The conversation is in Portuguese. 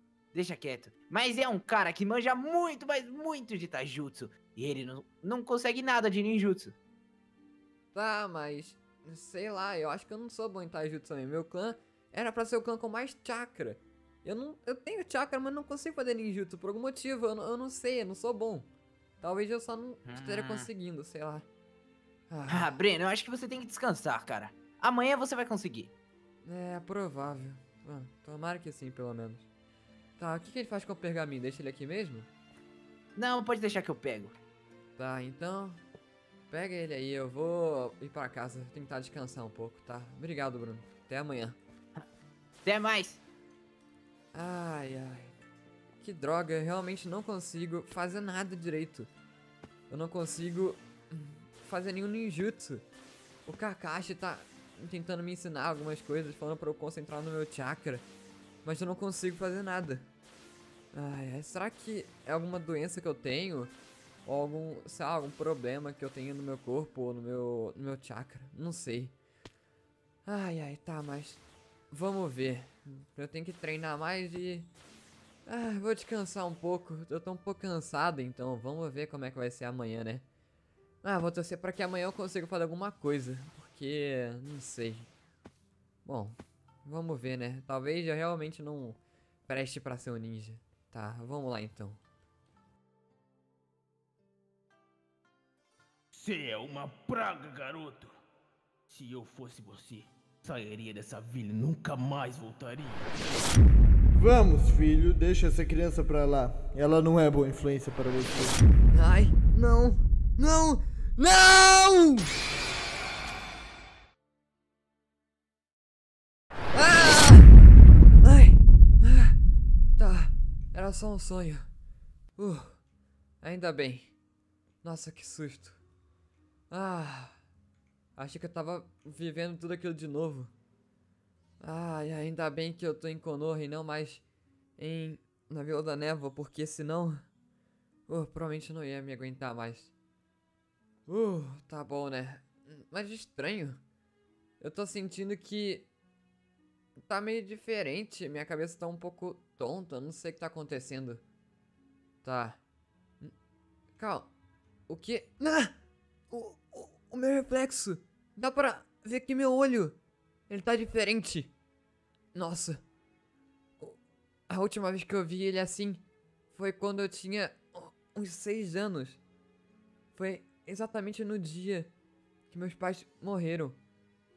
deixa quieto. Mas é um cara que manja muito, mas muito de taijutsu. E ele não, não consegue nada de ninjutsu. Tá, mas... Sei lá, eu acho que eu não sou bom em taijutsu também. Meu clã era pra ser o clã com mais chakra. Eu não, eu tenho chakra, mas não consigo fazer ninjutsu por algum motivo. Eu, eu não sei, eu não sou bom. Talvez eu só não esteja hum. conseguindo, sei lá. Ah. ah, Breno, eu acho que você tem que descansar, cara. Amanhã você vai conseguir. É, provável. Ah, tomara que sim, pelo menos. Tá, o que, que ele faz com o pergaminho? Deixa ele aqui mesmo? Não, pode deixar que eu pego. Tá, então... Pega ele aí, eu vou ir pra casa. Tentar descansar um pouco, tá? Obrigado, Bruno. Até amanhã. Até mais. Ai, ai. Que droga, eu realmente não consigo fazer nada direito. Eu não consigo fazer nenhum ninjutsu. O Kakashi tá tentando me ensinar algumas coisas, falando pra eu concentrar no meu chakra. Mas eu não consigo fazer nada. Ai, será que é alguma doença que eu tenho? Ou algum, sei lá, algum problema que eu tenho no meu corpo ou no meu, no meu chakra? Não sei. Ai, ai, tá, mas vamos ver. Eu tenho que treinar mais e... Ah, vou descansar um pouco. Eu tô um pouco cansado, então vamos ver como é que vai ser amanhã, né? Ah, vou torcer pra que amanhã eu consiga fazer alguma coisa. Porque, não sei. Bom, vamos ver, né? Talvez eu realmente não preste pra ser um ninja. Tá, vamos lá então. Você é uma praga, garoto. Se eu fosse você, sairia dessa vila e nunca mais voltaria. Vamos, filho, deixa essa criança pra lá. Ela não é boa influência para você. Ai, não, não, não! Ah! Ai, ah, tá, era só um sonho. Uh, ainda bem. Nossa, que susto. Ah, achei que eu tava vivendo tudo aquilo de novo. Ai, ainda bem que eu tô em Konoha e não mais em na Vila da Névoa, porque senão uh, provavelmente não ia me aguentar mais. Uh, tá bom, né? Mas estranho. Eu tô sentindo que tá meio diferente. Minha cabeça tá um pouco tonta. Não sei o que tá acontecendo. Tá. Calma. O que? Ah! O, o, o meu reflexo. Dá pra ver aqui meu olho. Ele tá diferente. Nossa. A última vez que eu vi ele assim foi quando eu tinha uns seis anos. Foi exatamente no dia que meus pais morreram.